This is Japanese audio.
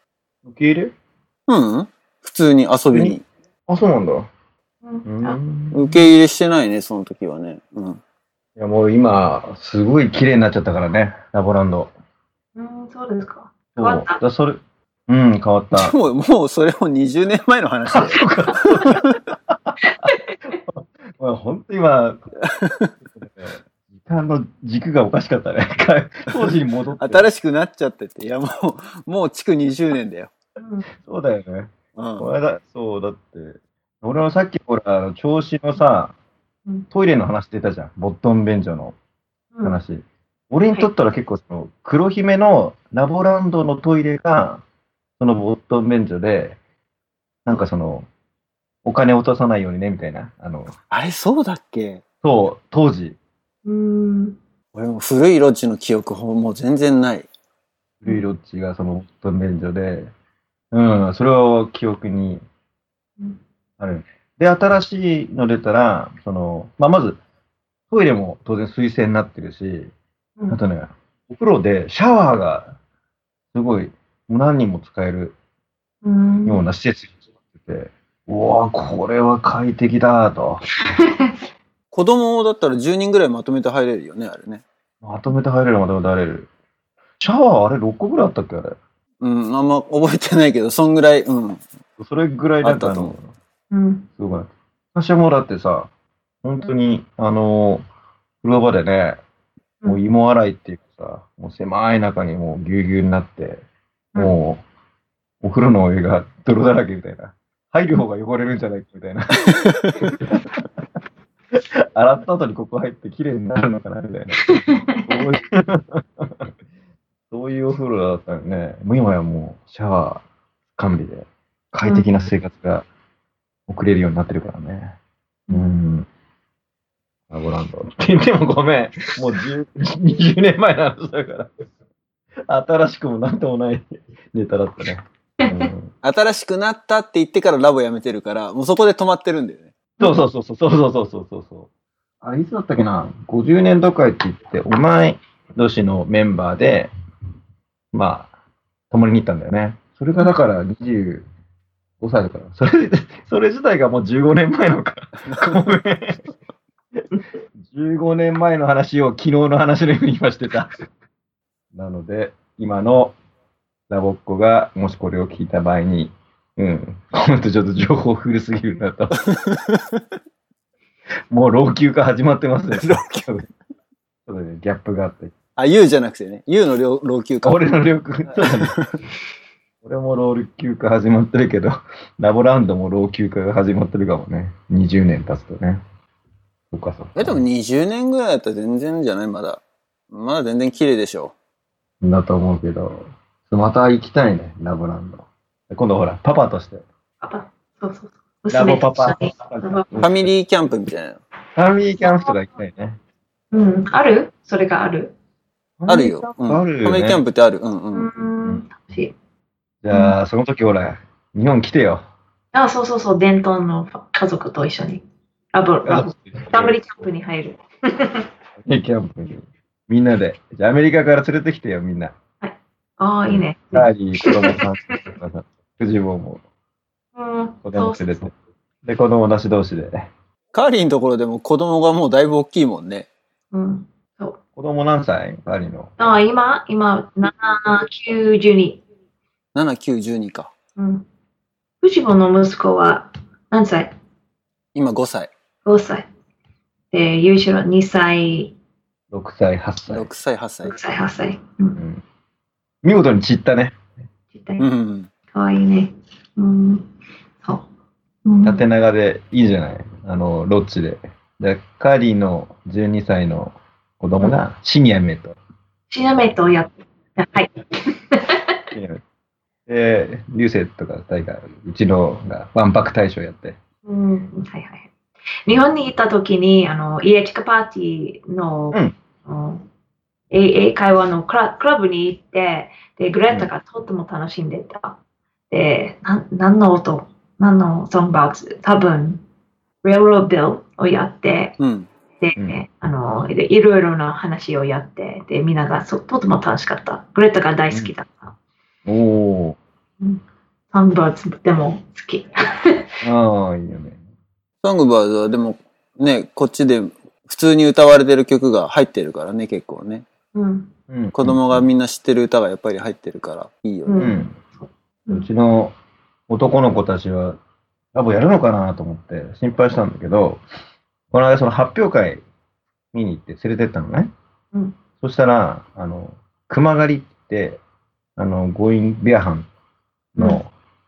受け入れ？うん普通に遊びに。あ、そうなんだ。うん受け入れしてないね、その時はね。うん。いや、もう今、すごい綺麗になっちゃったからね、ラボランド。うん、そうですか。そわっただそれ、うん、変わった。でも、もうそれも20年前の話だよ。まあ、本当今、時間の軸がおかしかったね。当時に戻って。新しくなっちゃってて。いや、もう、もう築20年だよ。うんそうだよね。うん。これだ、そう、だって、俺はさっきほら、あの調子のさうん、トイレの話出たじゃん。ボットン便所のうん話。俺にとったら結構その、黒姫のラボランドのトイレが、そのボットン便所で、なんかその、お金落とさないようにね、みたいな。あの、あれ、そうだっけ？そう、当時、うん。俺も古いロッジの記憶ほもう全然ない。ルイロッチがそのボットン便所で、うん、それは記憶にうんある。で、新しいの出たら、その、まあ、まず、トイレも当然水洗になってるし、うんあとね、お風呂でシャワーが、すごい、何人も使えるうんような施設になってて、うわこれは快適だと。子供だったら10人ぐらいまとめて入れるよね、あれね。まとめて入れる、まとめて入れる。シャワーあれ6個ぐらいあったっけあれ？うん、あんま覚えてないけど、そんぐらい、うん。それぐらいなんかあったと思ううん。すごい。私はもうだってさ、本当に、あの、風呂場でね、もう芋洗いっていうかさ、もう狭い中にもうぎゅうぎゅうになって、もう、お風呂のお湯が泥だらけみたいな。入る方が汚れるんじゃないかみたいな。洗った後にここ入って綺麗になるのかなみたいな。そういうお風呂だったよね。もう今やもうシャワー完備で快適な生活が送れるようになってるからね。うん。ラボランド。って言ってもごめん。もう10 20年前の話だから。新しくもなんともないネタだったね。うん、新しくなったって言ってからラボやめてるから、もうそこで止まってるんだよね。そうそうそうそうそうそうそうそうそあれいつだったっけな ?50 年度会って言って、同い年のメンバーで、まあ、共に行ったんだよね。それがだから25歳だから。それ、それ自体がもう15年前のか。ごめん。15年前の話を昨日の話のように今してた。なので、今のラボっ子がもしこれを聞いた場合に、うん、ほんとちょっと情報古すぎるなと。もう老朽化始まってますね。老朽そうそうだね、ギャップがあって。あ、ユウじゃなくてね。ユウの老老朽化。俺の老朽化。俺も老朽化始まってるけど、ラボランドも老朽化が始まってるかもね。20年経つとね。そっかそっか。え、でも20年ぐらいだったら全然じゃない？まだ。まだ全然綺麗でしょ。だと思うけど、また行きたいね、ラボランド。今度ほら、パパとして。パパ？そうそうそう。ラボパパ。ファミリーキャンプみたいな。ファミリーキャンプとか行きたいね。うん。ある？それがある？あるよ。うん。あるよねファミリーキャンプってある？うんううん。ん。楽しい。じゃあ、その時ほら、日本来てよ。あ、そうそうそう。伝統の家族と一緒に。ラボ、ラボ。ファミリーキャンプに入る。ファミリーキャンプに。みんなで。じゃあ、アメリカから連れてきてよ、みんな。ああ、いいね。カーリー、子供さんとかさ、藤坊もうん。子供連れて。で、子供なし同士で。カーリーのところでも子供がもうだいぶ大きいもんね。うん。そう。子供何歳？カーリーの。ああ、今、今、7、9、12。7、9、12か。うん。藤子の息子は何歳？今5歳。?5 歳。で、優勝は2歳、6歳、8歳。6歳、8歳6。歳、8歳。う。うんん、見事に散ったね。絶対うん。かわいいね。うん。そう。うん、縦長でいいじゃない。あの、ロッチで。で、カーリーの12歳の子供がシニアメイト。シナメイトをやって、はい。で、流星とか大会、うちのがワンパク大賞やって。うん、はいはい。日本に行った時に、あの、家近パーティーの、うんうん英英会話のクラクラブに行って、で、グレタがとっても楽しんでた。で、なん何の音何のソングバックス多分、Railroad Bill をやって、うん。で、うんあので、いろいろな話をやって、で、みんながそとても楽しかった。グレタが大好きだった。おおソングバーズでも好き。ー。ああ、いいよね。ソングバーズはでもね、こっちで普通に歌われてる曲が入ってるからね、結構ね。うん。うん、子供がみんな知ってる歌がやっぱり入ってるからいいようね。うん。うちの男の子たちは、ラボやるのかなと思って心配したんだけど、この間その発表会見に行って連れてったのね。うんそしたら、あの、熊狩りって、あの、ゴイン・ビアハンの